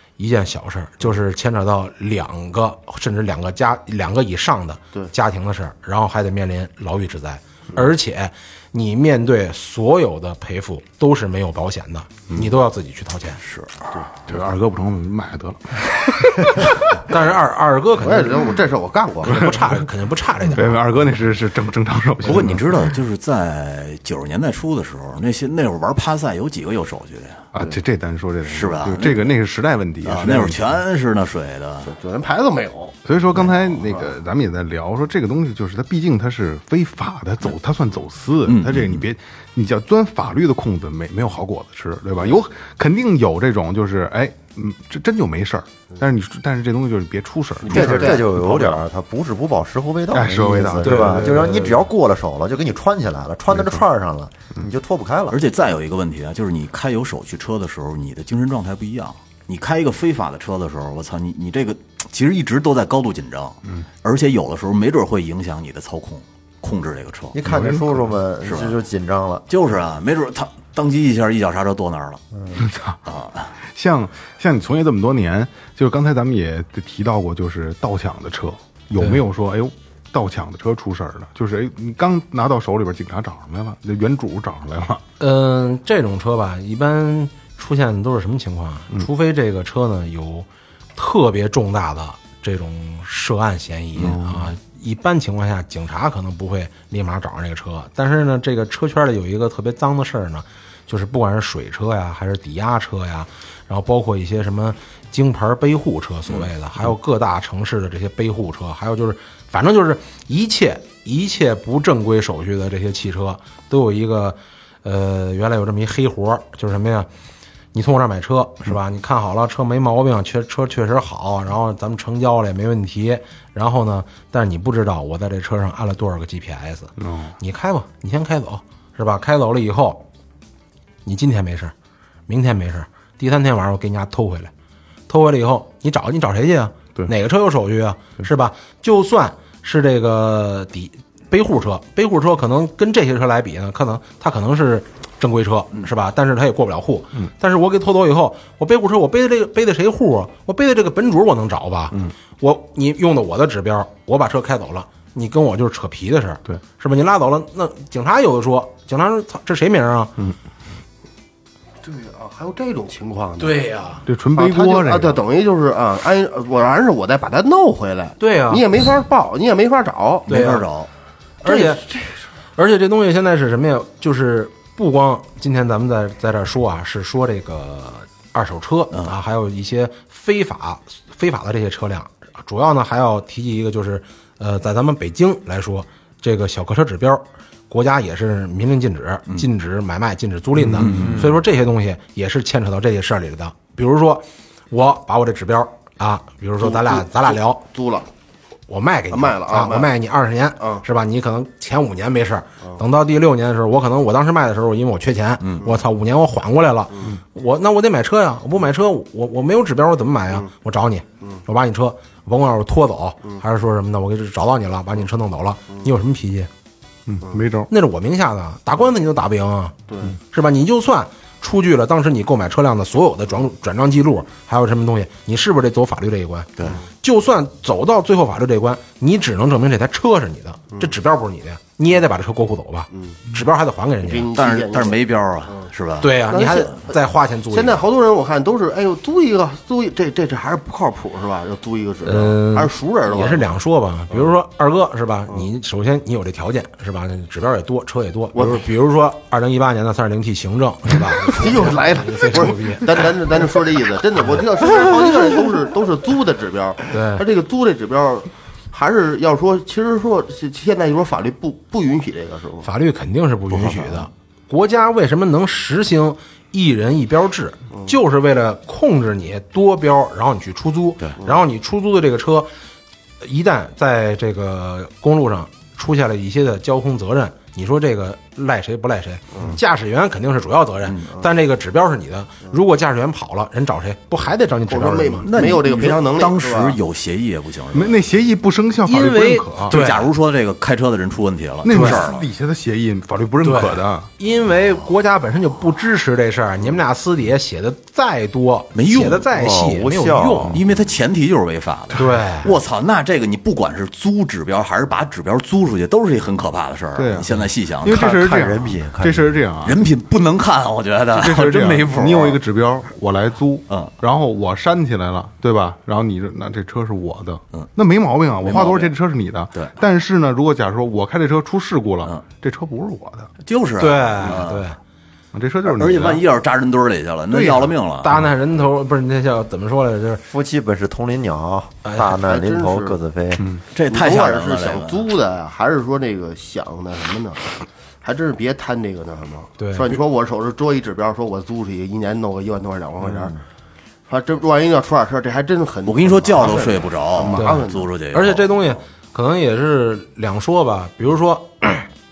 一件小事儿，就是牵扯到两个甚至两个家两个以上的家庭的事儿，然后还得面临牢狱之灾，而且你面对所有的赔付都是没有保险的，嗯你都要自己去掏钱。是，这个二哥不成，我们买得了。但是二二哥肯我也定觉得我这事儿我干 过，不差，肯定不差这点儿。对，二哥那是是正正常手续。不过你知道，就是在九十年代初的时候，那些那会儿玩趴赛有几个有手续的呀？啊，这这单说这是是吧这个那是时代问题啊时代那会儿问题全是那水的，就连牌子都没有。所以说刚才那个咱们也在聊，说这个东西就是它毕竟它是非法的嗯走，它算走私，它这个你别，你叫钻法律的空子没没有好果子吃，对吧？嗯有肯定有这种就是哎，嗯，这真就没事儿，嗯但是你但是这东西就是别出事儿，出这事就儿这就有点儿，它不是不保，食后未到哎那意思，食后未到对吧？对对对就让你只要过了手了，就给你穿起来了，穿在这串儿上了，你就脱不开了。而且再有一个问题啊，就是你开有手续车的时候，你的精神状态不一样。你开一个非法的车的时候，我操，你你这个其实一直都在高度紧张，嗯，而且有的时候没准会影响你的操控，控制这个车。一看这叔叔们，是吧这就紧张了。就是啊，没准他当机一下，一脚刹车跺那儿了。啊像像你从业这么多年，就是刚才咱们也提到过，就是盗抢的车有没有说，哎呦，盗抢的车出事儿了？就是哎，你刚拿到手里边，警察找上来了，那原主找上来了，嗯，这种车吧，一般出现的都是什么情况啊？除非这个车呢有特别重大的这种涉案嫌疑、啊，一般情况下警察可能不会立马找上这个车。但是呢，这个车圈里有一个特别脏的事儿呢，就是不管是水车呀，还是抵押车呀，然后包括一些什么京牌背护车，所谓的，还有各大城市的这些背护车，还有就是，反正就是一切一切不正规手续的这些汽车，都有一个，呃，原来有这么一黑活儿，就是什么呀？你从我这儿买车是吧？你看好了，车没毛病，确车确实好，然后咱们成交了也没问题。然后呢，但是你不知道我在这车上安了多少个 GPS，、你开吧，你先开走是吧？开走了以后，你今天没事儿，明天没事儿，第三天晚上我给你家偷回来，偷回来以后你找你找谁去啊？对哪个车有手续啊？是吧？就算是这个抵背户车，背户车可能跟这些车来比呢，可能它可能是正规车，是吧？但是它也过不了户。但是我给偷走以后，我背户车，我背的这个背的谁户啊？我背的这个本主我能找吧？我你用的我的指标，我把车开走了。你跟我就是扯皮的事儿，对，是吧？你拉走了，那警察有的说，警察说操这谁名儿啊？对啊，还有这种情况呢。对呀、这纯啊背他就锅这啊，对，个，等于就是啊，按我还是我再把它弄回来。对呀你也没法报，你也没法找。对没呀法找。而且而且这东西现在是什么呀？就是不光今天咱们在在这儿说啊，是说这个二手车啊，还有一些非法非法的这些车辆。主要呢还要提及一个，就是呃，在咱们北京来说，这个小客车指标。国家也是明令禁止、禁止买卖、禁止租赁的，所以说这些东西也是牵扯到这些事儿里的。比如说，我把我这指标啊，比如说咱俩咱俩聊，租了，我卖给你，啊卖了啊啊，卖了我卖给你二十年，嗯是吧？你可能前五年没事儿，等到第六年的时候，我可能我当时卖的时候，因为我缺钱，嗯我操，五年我缓过来了，我那我得买车呀，我不买车，嗯我我没有指标，我怎么买呀？我找你，我把你车，甭管我拖走嗯还是说什么的，我给找到你了，把你车弄走了，你有什么脾气？嗯，没招儿。那是我名下的，打官司你都打不赢啊，对，是吧？你就算出具了当时你购买车辆的所有的转转账记录，还有什么东西，你是不是得走法律这一关？对，就算走到最后法律这一关，你只能证明这台车是你的，嗯这指标不是你的，你也得把这车过户走吧？指标还得还给人给家。你嗯但体是检但是一下。没标啊，是吧？对呀、那你还得现再花钱租一个。现在好多人我看都是，哎呦，租一个，租一这这这还是不靠谱是吧？要租一个指标，嗯还是熟人的话也是两说嗯吧。比如说二哥是吧？你首先你有这条件是吧？指标也多，车也多。比如比如说二零一八年的三点零 T 行政是吧？ 又来了，非常不牛逼是，咱咱咱咱就说这意思，真的，我知道身边好几个人都是都是租的指标，对他这个租的指标还是要说，其实说现现在就说法律不不允许这个是吗？法律肯定是不允许的。国家为什么能实行一人一标制，就是为了控制你多标，然后你去出租，然后你出租的这个车，一旦在这个公路上出现了一些的交通责任，你说这个赖谁不赖谁？驾驶员肯定是主要责任，但这个指标是你的，如果驾驶员跑了，人找谁？不还得找你指我标说人没吗？那你没有这个赔偿能力，当是时吧有协议也不行，是吧没那协议不生效，法律因不认为可啊。就假如说这个开车的人出问题了，那出种事儿私了，底下的协议，法律不认可的。啊因为国家本身就不支持这事儿，你们俩私底下写的再多，没用写的再细、哦无没有效用。因为它前提就是违法的。对我操，那这个你不管是租指标还是把指标租出去，都是一很可怕的事儿。对啊你现在细想，因为这事儿是这看样，人品看这事儿是这样啊，人品不能看，我觉得这事儿是这 真样啊没谱。啊你有一个指标，我来租，嗯，然后我删起来了，对吧？然后你这那这车是我的，嗯，那没毛病啊，我花多少钱这车是你的，对但是呢，如果假如说我开这车出事故了，这车不是我的，啊就是啊对嗯对，这车就是你的。而且万一要是扎人堆儿里去了，那对呀要了命了。大难人头不是那叫怎么说来着？就是夫妻本是同林鸟，大难临头各自飞。这太甭吓管人了。是这想个租的呀，还是说那个想那什么呢？还真是别贪这个那什么。对说你说我手是捉一指标，说我租出去一年弄个一万多块两万块钱，还真万一要出点事儿，这还真很。我跟你说，觉很都麻烦睡不着，很麻麻烦烦的租出去以后。而且这东西可能也是两说吧。比如说，